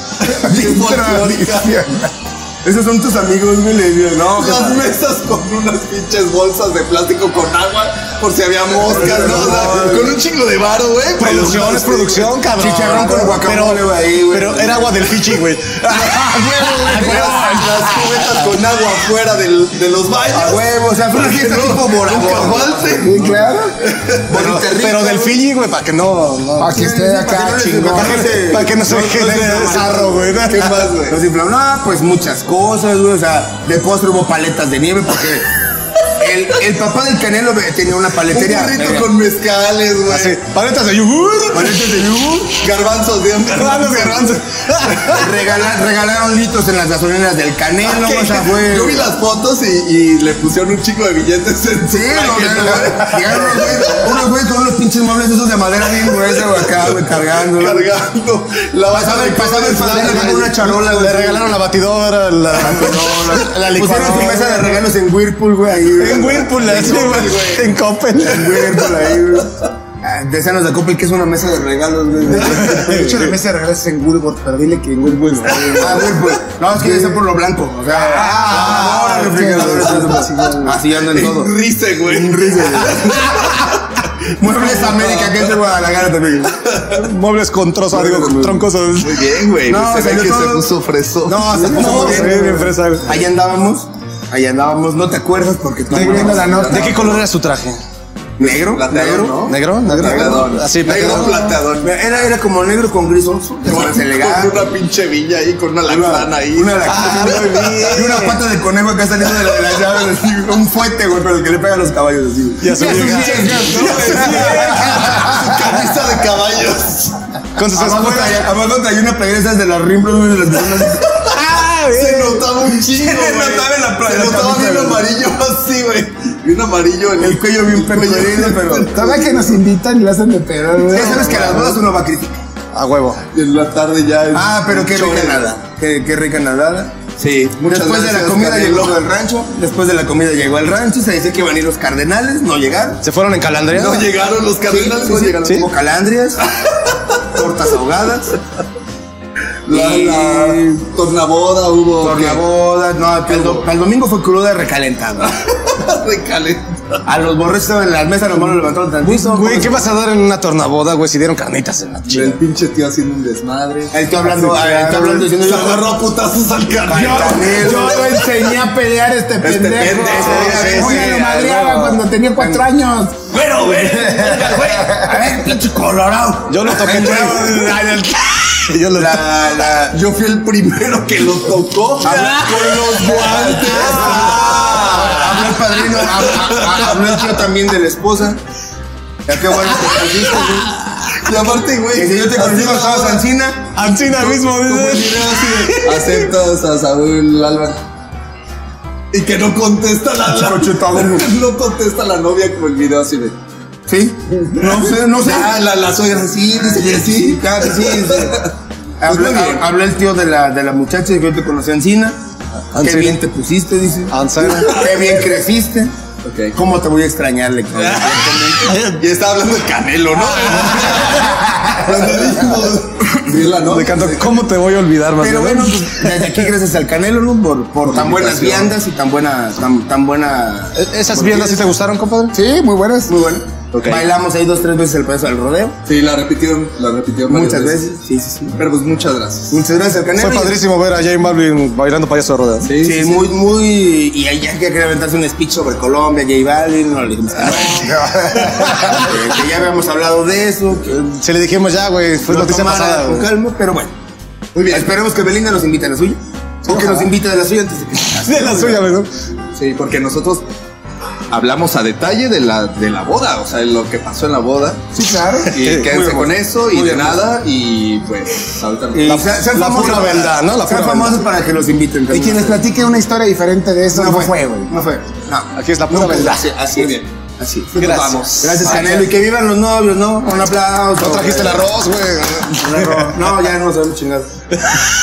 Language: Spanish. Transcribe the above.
Bien folclórica. Esos son tus amigos, güey. Le digo, no, que- Las mesas con unas pinches bolsas de plástico con agua por si había moscas, ¿no? O sea, con un chingo de varo, güey. pues, Producción es producción, cabrón. Chicharrón con guacamole, Pero, güey, ahí, güey. Ah, pero era agua del fichi, güey. Las las Ah, cubetas con agua fuera del- de los A baños. huevo, o sea, fue una fiesta tipo Un morado. cabalce. Sí, claro. Pero, pero del Fiji, güey, para que no. no Para que esté acá, chingón. para, que, para que no se genere desarro, güey. ¿Qué más, güey? Nos inflaron, ah, pues muchas cosas, güey. O sea, de postre hubo paletas de nieve porque el, el papá del Canelo ve- tenía una Un paletería. burrito con mezcales, güey. Así, paletas de yogur. Paletas de yogur. Garbanzos, de Ah, los garbanzos. Regala- regalaron litros en las gasolineras del Canelo. Ah, Ok, Ah, O sea, fue. Yo vi las fotos y, y le pusieron un chico de billetes en su Sí, no, traje, no, ¿no? no. Llegaron unos güeyes- unos güeyes con unos pinches muebles esos de madera bien gruesa, güey, acá, güey, cargando. Cargando la Pasaba el- pasaba el padrino con una charola, güey. Le regalaron la batidora, la. No, La licuadora. Pusieron su mesa de regalos en Whirlpool, güey, ahí, güey. En Whirlpool, así, güey. En Coppel. Whirlpool, ahí, güey. Ah, Decían los de Coppel que es una mesa de regalos, güey. De hecho, la mesa de regalos es en Woodward, pero dile que en Woodward está bien. Ah, Whirlpool. No, es que debe ser por lo blanco. O sea, Ah, lavadora, ok. refrigerador, todo. Así andan todos. Rice, güey. Un risa, güey. Muebles América, que es de Guadalajara también. Muebles con trozos, digo, con troncos. Muy bien, güey. No, se ve salió que se todo- puso freso. No, se No, puso sí, bien, bien güey. fresa, güey. Ahí andábamos. Ahí andábamos, no te acuerdas porque tú Estoy viendo la nota. ¿De qué color era su traje? ¿Negro? Plateado, ¿no? ¿Negro? ¿Negro? Plateadón. ¿Negro? Así, Negro plateado. plateadón. Era, era como negro con gris onzo. Con, elegante. con una pinche villa ahí, con una lanzana ahí. Ah, Una lactana. y una pata de conejo acá saliendo de la, de las llaves, así, un fuete, güey, pero el que le pega a los caballos, así. güey. Y a su vieja. Camisa de caballos. Con sus Abajo espuelas. traía, abajo traía una playera esas de las rimbros, güey, de las personas. ¡Ah, Se notaba un chingo, Se güey. notaba en la pla- Se la notaba camisa, bien güey. amarillo así, güey. Bien amarillo. en El cuello bien percudido, pero... Todavía que nos invitan y lo hacen de pedo, güey. Ya sabes que a las bodas uno va a criticar. A huevo. En la tarde ya. es Ah, pero qué show rica de- nada. Qué, qué rica nadada. Sí, muchas después de la gracias, comida Canelo. llegó al rancho. Después de la comida llegó al rancho. Se dice que iban a ir los cardenales, no llegaron. ¿Se fueron en Calandria? No llegaron los cardenales, no llegaron. sí. Hubo calandrias, tortas ahogadas, La, la tornaboda hubo. tornabodas. No, para el, do- para el domingo fue cruda recalentada. Recalenta. A los borrachos estaban en las mesas, nomás lo levantaron tantito. Güey, ¿qué vas a dar en una tornaboda, güey, si dieron carnitas en la El chingada? pinche tío haciendo un desmadre. Ahí estoy hablando, ahí estoy hablando diciendo Se yo. agarró a putazos al Ay, carnal. Canelo. Yo lo enseñé a pelear a este pendejo. pendejo, Oye, sí, lo madreaba sí, cuando tenía cuatro años. Pero, güey. A ver, pinche colorado. Yo lo toqué. Yo lo la, la, Yo fui el primero que lo tocó Ah. con los guantes. Habló el padrino, hab- hab- habló el tío también de la esposa. Ya qué bueno que conociste, güey. Y aparte, güey. Que si yo te así conocí cuando nada estabas más, Ancina. Ancina mismo, como el dice. video así de, Aceptas a Saúl Alba. Y que no contesta la, la Cochetadón. No contesta la novia como el video así de. Sí. No sé, no sé. Ah, la, la suegra sí, dice que sí. casi sí. sí. Habló, Pues muy bien. habló el tío de la, de la muchacha que yo te conocí Ancina. Qué Ancina. bien te pusiste, dice. Ancina. Qué bien creciste. Ok. ¿Cómo te voy a extrañar, le cabrón? Y estaba hablando de Canelo, ¿no? Cuando dijimos. Mira, ¿no? Le canto, ¿cómo te voy a olvidar, más Pero o bueno, menos? pues, desde aquí gracias al Canelo, ¿no? Por, por tan buenas viandas y tan buena, tan, tan buena. E-, ¿Esas viandas sí te gustaron, compadre? Sí, muy buenas. Muy bueno. Ok. Bailamos ahí dos, tres veces el paso del rodeo. Sí, la repitieron, la repitieron varias Muchas veces. Sí, sí, sí. Pero pues muchas gracias. Muchas gracias al Canelo. Fue padrísimo ver a Jane Balvin bailando payaso de rodeo. Sí, muy, muy. Y ahí ya que quería aventarse un speech sobre Colombia, J Balvin, no le dijimos que no. Eh, que ya habíamos hablado de eso. Que Si le dijimos ya, güey, fue lo noticia tomara pasada. Con güey. calma, pero bueno. Muy bien. Esperemos que Belinda nos invite a la suya. O que nos invite de la suya antes de que. De la suya, güey. ¿no? Sí, porque nosotros hablamos a detalle de la, de la boda, o sea, de lo que pasó en la boda. Sí, claro. Y quédense con eso y de nada. Y pues, ahorita Y La- sean- sean la famosos pura para- verdad, ¿no? La sean pura famosos para que los inviten. Y quienes platiquen una historia diferente de eso no, fue, güey. No fue. No. Aquí es la pura Nunca. verdad. así, Ah, así es bien. Así. Nos Gracias. vamos. Pues Gracias, Canelo. Y que vivan los novios, ¿no? Un aplauso. No trajiste el arroz, güey. No, ya no sabemos chingados.